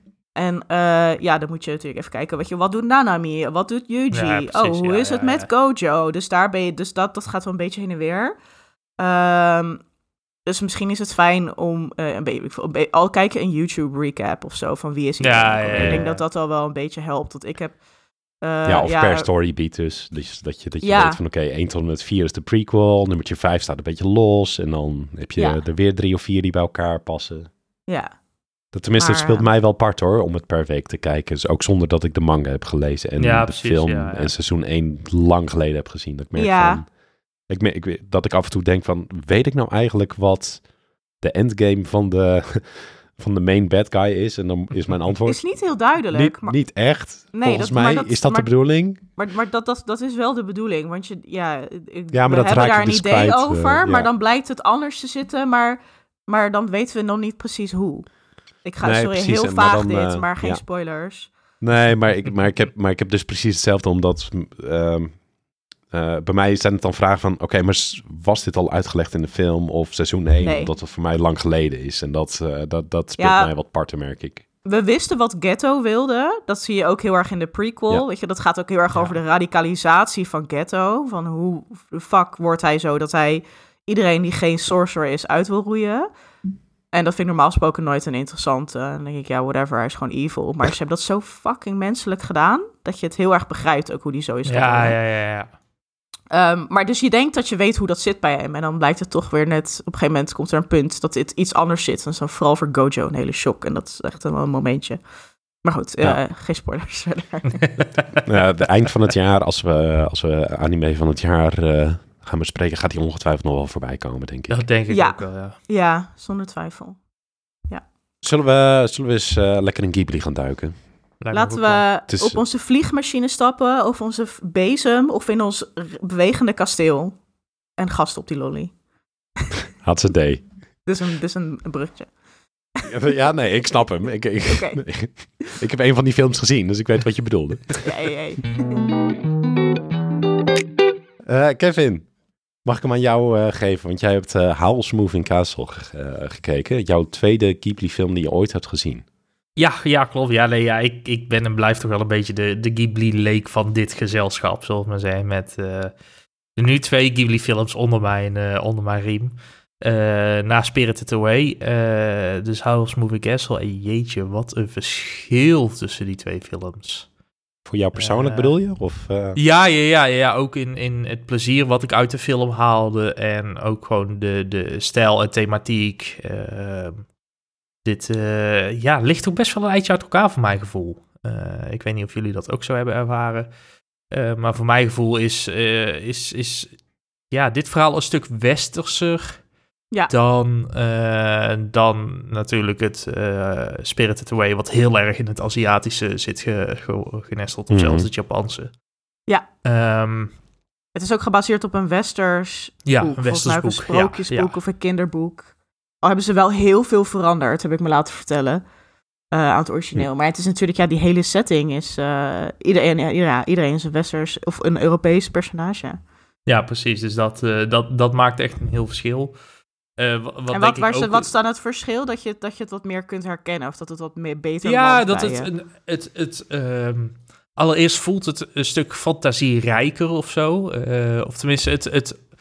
en eh, ja, dan moet je natuurlijk even kijken. Weet je, wat doet Nanami? Wat doet Yuji? Ja, precies, oh, hoe ja, is ja, het met ja. Gojo? Dus daar ben je, dus dat, dat gaat wel een beetje heen en weer. Ehm, dus misschien is het fijn om eh, een beetje, al kijken een YouTube recap of zo van wie is hier. Ja, Ik ja, denk dat dat al wel een beetje helpt. Want ik heb. eh, ja, of per storybeat dus. Dus dat je, dat je Ja. weet van oké, 1 tot en met 4 is de prequel. Nummertje 5 staat een beetje los. En dan heb je Ja. er weer drie of vier die bij elkaar passen. Ja, Dat, tenminste, het speelt mij wel part hoor, om het per week te kijken. Dus ook zonder dat ik de manga heb gelezen. En Ja, de precies, film ja, ja. en seizoen 1 lang geleden heb gezien. Dat ik merk Ja. van... Ik, ik, weet- dat ik af en toe denk van, weet ik nou eigenlijk wat de endgame van de, van de main bad guy is? En dan is mijn antwoord... is niet heel duidelijk. niet, maar, niet echt. Nee, Volgens dat- mij dat- is dat maar- de bedoeling. maar, maar dat, dat, dat is wel de bedoeling. Want je, ja, ik, Ja, maar we dat hebben daar een dus idee kwijt, eh, over. ja. Maar dan blijkt het anders te zitten. Maar, maar dan weten we nog niet precies hoe. Ik ga, Nee, sorry, precies, heel maar vaag dan, dit, eh, maar geen ja. spoilers. Nee, maar ik, maar, ik heb, maar ik heb dus precies hetzelfde, omdat ehm, eh, bij mij zijn het dan vragen van, oké, maar was dit al uitgelegd in de film of seizoen 1? Nee. Omdat het voor mij lang geleden is. En dat, eh, dat, dat speelt Ja. mij wat parten, merk ik. We wisten wat Ghetto wilde. Dat zie je ook heel erg in de prequel. Ja. Weet je, dat gaat ook heel erg Ja. over de radicalisatie van Ghetto. Van hoe de fuck wordt hij zo dat hij iedereen die geen sorcerer is uit wil roeien. En dat vind ik normaal gesproken nooit een interessante. Dan denk ik, ja, whatever, hij is gewoon evil. Maar ze hebben dat zo fucking menselijk gedaan... dat je het heel erg begrijpt ook hoe die zo is Ja, ja, ja, ja. Ehm, maar dus je denkt dat je weet hoe dat zit bij hem. En dan blijkt het toch weer net... Op een gegeven moment komt er een punt dat dit iets anders zit. En zo vooral voor Gojo een hele shock. En dat is echt wel een momentje. Maar goed, eh, Ja. geen spoilers verder. Ja, de eind van het jaar, als we, als we anime van het jaar eh, gaan bespreken, gaat die ongetwijfeld nog wel voorbij komen, denk ik. Dat denk ik Ja. ook wel, ja. ja, zonder twijfel. Zullen, we, zullen we eens eh, lekker in Ghibli gaan duiken? Laten we is- op onze vliegmachine stappen, of onze bezem, of in ons bewegende kasteel. En gast op die lolly. Had ze D. Dit is een, dit is een, bruggetje. Ja, nee, ik snap hem. Ik, ik, heb een van die films gezien, dus ik weet wat je bedoelde. Ja, ja, ja. Eh, Kevin, mag ik hem aan jou eh, geven? Want jij hebt eh Howl's Moving Castle ge- eh, gekeken. Jouw tweede Ghibli-film die je ooit hebt gezien. Ja, ja, klopt. Ja, nee, ja, ik, ik ben en blijf toch wel een beetje de, de Ghibli-leek van dit gezelschap, zoals men zei. Met eh, nu twee Ghibli-films onder mijn, eh, onder mijn riem. Eh, na Spirited Away, dus Howl's Moving Castle. En jeetje, wat een verschil tussen die twee films. Voor jou persoonlijk bedoel je? Of, Ja, ja, ja, ja, ook in, in het plezier wat ik uit de film haalde. En ook gewoon de, de stijl en thematiek. Dit eh, ja, ligt ook best wel een eindje uit elkaar voor mijn gevoel. Eh, ik weet niet of jullie dat ook zo hebben ervaren. Eh, maar voor mijn gevoel is, eh, is, is ja, dit verhaal een stuk westerser Ja. dan, eh, dan natuurlijk het eh Spirited Away, wat heel erg in het Aziatische zit ge, ge- genesteld, of Mhm. zelfs het Japanse. Ja. Ehm, Het is ook gebaseerd op een westers ja, boek. een westers boek. een Ja, sprookjesboek ja. of een kinderboek. Al hebben ze wel heel veel veranderd, heb ik me laten vertellen. eh, aan het origineel. Maar het is natuurlijk, ja, die hele setting is... eh, iedereen, ja, iedereen is een westers of een Europees personage. ja, precies. Dus dat, eh, dat, dat maakt echt een heel verschil. Wa- wat en denk wat, ik waar, ze- ook- wat is dan het verschil? Dat je, dat je het wat meer kunt herkennen of dat het wat meer beter Ja, dat het, een, het, het ehm, allereerst voelt het een stuk fantasierijker of zo. Of tenminste, het, het,